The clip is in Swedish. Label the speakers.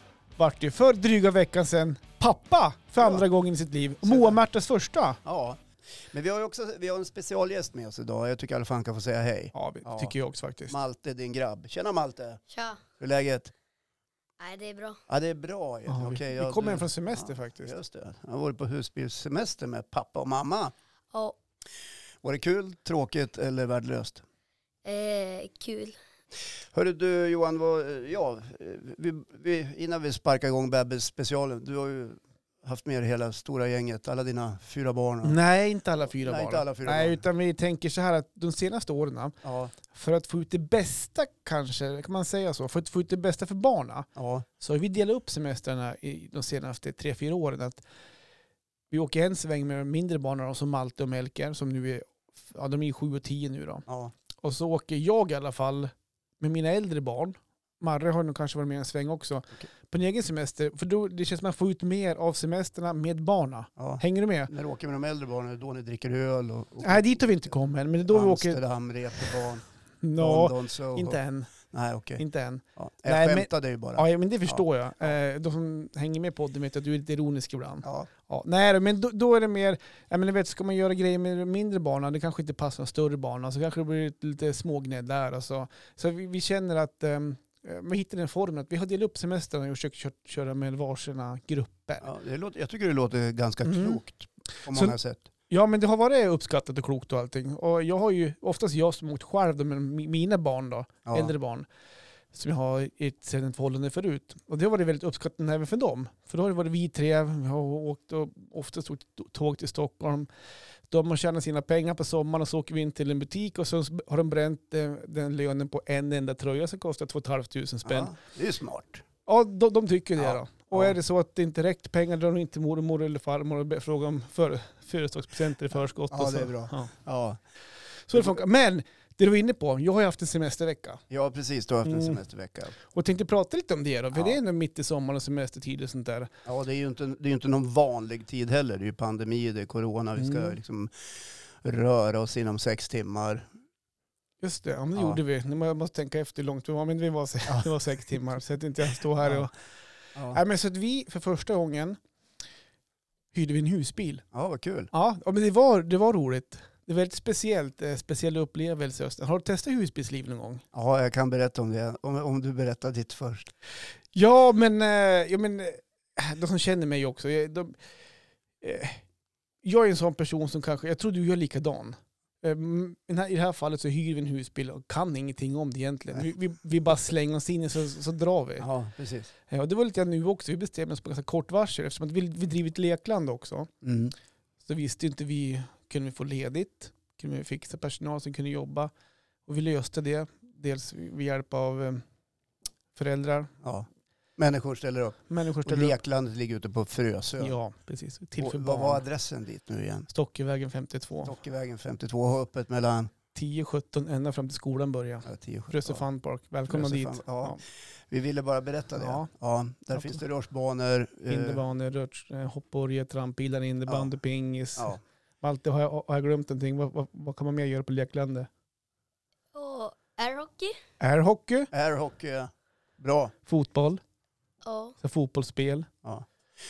Speaker 1: vart ju för dryga veckan sedan pappa för
Speaker 2: Ja.
Speaker 1: andra gången i sitt liv.
Speaker 2: där.
Speaker 1: Moa-Märtas första.
Speaker 2: Ja. Men vi har ju också vi har en specialgäst med oss idag. Jag tycker i alla fall han kan få säga hej.
Speaker 1: Ja, det
Speaker 2: Ja.
Speaker 1: tycker jag också faktiskt.
Speaker 2: Malte, din grabb. Tjena Malte,
Speaker 3: Tja.
Speaker 2: hur är läget?
Speaker 3: Nej, det är bra.
Speaker 2: Ja det är bra ju.
Speaker 1: Ja, vi,
Speaker 2: Okej,
Speaker 1: vi
Speaker 2: ja,
Speaker 1: kommer
Speaker 2: du-
Speaker 1: hem från semester
Speaker 2: ja,
Speaker 1: faktiskt.
Speaker 2: Just det. Jag har varit på husbilssemester med pappa och mamma.
Speaker 3: Ja,
Speaker 2: Var det kul, tråkigt eller värdelöst?
Speaker 3: eh, kul.
Speaker 2: Hörru du Johan, vad, ja, vi, vi, innan vi sparkar igång bebisspecialen, du har ju haft med dig hela stora gänget, alla dina fyra barn. och-
Speaker 1: Nej, inte alla fyra
Speaker 2: Nej,
Speaker 1: barn.
Speaker 2: inte alla fyra
Speaker 1: Nej,
Speaker 2: barn.
Speaker 1: utan vi tänker så här att de senaste åren,
Speaker 2: Ja,
Speaker 1: för att få ut det bästa kanske, kan man säga så, för att få ut det bästa för barna,
Speaker 2: ja,
Speaker 1: Så har vi delat upp semestrarna i de senaste tre, fyra åren. Att vi åker en sväng med mindre barn av dem, som Malte och Melker, som nu är, ja, de är 7 och 10 nu då.
Speaker 2: ja,
Speaker 1: Och så åker jag i alla fall med mina äldre barn. Marre har nog kanske varit med en sväng också. På en egen semester, för då det känns som att man får ut mer av semesterna med barna.
Speaker 2: ja.
Speaker 1: Hänger du med?
Speaker 2: När du åker med de äldre barnen, då ni dricker öl och, och
Speaker 1: Nej, dit har vi inte kommit än, men det är då vi åker...
Speaker 2: Amsterdam, Reeperbahn,
Speaker 1: Nå,
Speaker 2: London, Soho.
Speaker 1: inte än.
Speaker 2: Nej, okej.
Speaker 1: Inte än.
Speaker 2: Ja. Jag
Speaker 1: Nej, men-
Speaker 2: skämtade ju bara.
Speaker 1: Ja, men det förstår jag. Eh, De som hänger med på podden vet att du är lite ironisk ibland.
Speaker 2: Ja,
Speaker 1: Ja, nej, då, men då, då är det mer, ja, men du vet, ska man göra grejer med de mindre barnen, det kanske inte passar de större barnen, så kanske det blir ett- lite smågnäll där. Och så så vi, vi känner att ehm, eh, vi hittar den formen, att vi har delat upp semestrarna och försökt kö- köra med varsina grupper. Ja.
Speaker 2: ja, det låter, jag tycker det låter ganska
Speaker 1: Mm.
Speaker 2: klokt på
Speaker 1: Så-
Speaker 2: många sätt.
Speaker 1: men det har varit uppskattat och klokt och allting. Och jag har ju, oftast jag som åkt själv då, med mi- mina barn då,
Speaker 2: Ja.
Speaker 1: äldre barn, som jag har i ett sedan förhållande förut. Och det har varit väldigt uppskattat även för dem. För då har det varit vi tre, vi har åkt och oftast åkt tåg till Stockholm. De har tjänat sina pengar på sommaren och så åker vi in till en butik och så har de bränt eh, den lönen på en enda tröja som kostar 2 500 spänn.
Speaker 2: Ja, det är ju smart.
Speaker 1: Ja, de, de tycker det
Speaker 2: Ja.
Speaker 1: då. Och
Speaker 2: Ja.
Speaker 1: är det så att det inte räckt pengar drar de inte till mormor eller farmor och be- frågar om för, födelsedagspresenter i förskott.
Speaker 2: Ja,
Speaker 1: och så.
Speaker 2: det är bra.
Speaker 1: Ja.
Speaker 2: Ja,
Speaker 1: Så det funkar. Men det du var inne på, jag har ju haft en semestervecka.
Speaker 2: ja precis. Du har haft en
Speaker 1: Mm.
Speaker 2: semestervecka.
Speaker 1: Och tänkte prata lite om det då, för
Speaker 2: Ja.
Speaker 1: det är ändå mitt i sommaren och semestertid och sånt där.
Speaker 2: Ja, det är ju inte, det är ju inte någon vanlig tid heller. Det är ju pandemi, det är corona, vi ska
Speaker 1: Mm.
Speaker 2: liksom röra oss inom sex timmar.
Speaker 1: Just det, ja, men det
Speaker 2: Ja.
Speaker 1: gjorde vi. Nu må- Jag måste tänka efter hur långt vi var, men vi var, se-
Speaker 2: Ja.
Speaker 1: det var sex timmar. Så att inte jag står här
Speaker 2: Ja.
Speaker 1: och...
Speaker 2: Ja,
Speaker 1: Nej, men så att vi för första gången hyrde vi en husbil.
Speaker 2: ja vad kul.
Speaker 1: Ja, ja, men det var, det var roligt. Det var väldigt speciellt, eh, speciell upplevelse. just det. Har du testat husbilsliv någon gång?
Speaker 2: Ja, jag kan berätta om det. Om, om du berättar ditt först.
Speaker 1: Ja, men, eh, ja, men eh, de som känner mig också. Jag, de, eh, jag är en sån person som kanske, jag tror du gör likadan. Eh, men här- I det här fallet så hyr vi en husbil och kan ingenting om det egentligen. Vi, vi, vi bara slänger oss in i så, så drar vi.
Speaker 2: Ja, precis.
Speaker 1: Ja, och det var lite grann nu också. Vi bestämde oss på ganska kort varsel eftersom att vi, vi drivit lekland också.
Speaker 2: Mm.
Speaker 1: Så visste ju inte vi, kunde vi få ledigt? Kunde vi fixa personal som kunde jobba? Och vi löste det, dels med hjälp av eh, föräldrar.
Speaker 2: Ja. Människor ställer upp.
Speaker 1: Människor
Speaker 2: Och
Speaker 1: ställer upp.
Speaker 2: leklandet ligger ute på Frösö.
Speaker 1: Ja, precis. Till
Speaker 2: och,
Speaker 1: för
Speaker 2: vad var
Speaker 1: barn.
Speaker 2: adressen dit nu igen?
Speaker 1: Stockevägen 52.
Speaker 2: Dockevägen 52 har öppet mellan
Speaker 1: 10-17 ända fram till skolan börjar.
Speaker 2: ja, 10 och 17.
Speaker 1: Frösö Fun Park. Välkomna
Speaker 2: Frösö
Speaker 1: dit.
Speaker 2: Fun- ja. Vi ville bara berätta det. Ja.
Speaker 1: Ja.
Speaker 2: där
Speaker 1: Ja,
Speaker 2: finns
Speaker 1: på-
Speaker 2: det rörsbanor. eh,
Speaker 1: Hinderbanor, rörs- eh, hoppborgar, trampbilar, innebandy, pingis.
Speaker 2: Ja.
Speaker 1: Malte, har jag, har jag glömt någonting? Vad, vad, vad kan man mer göra på leklandet?
Speaker 3: Och airhockey?
Speaker 1: Airhockey,
Speaker 2: Airhockey. eh, Bra.
Speaker 1: fotboll,
Speaker 3: Ja.
Speaker 1: så fotbollsspel,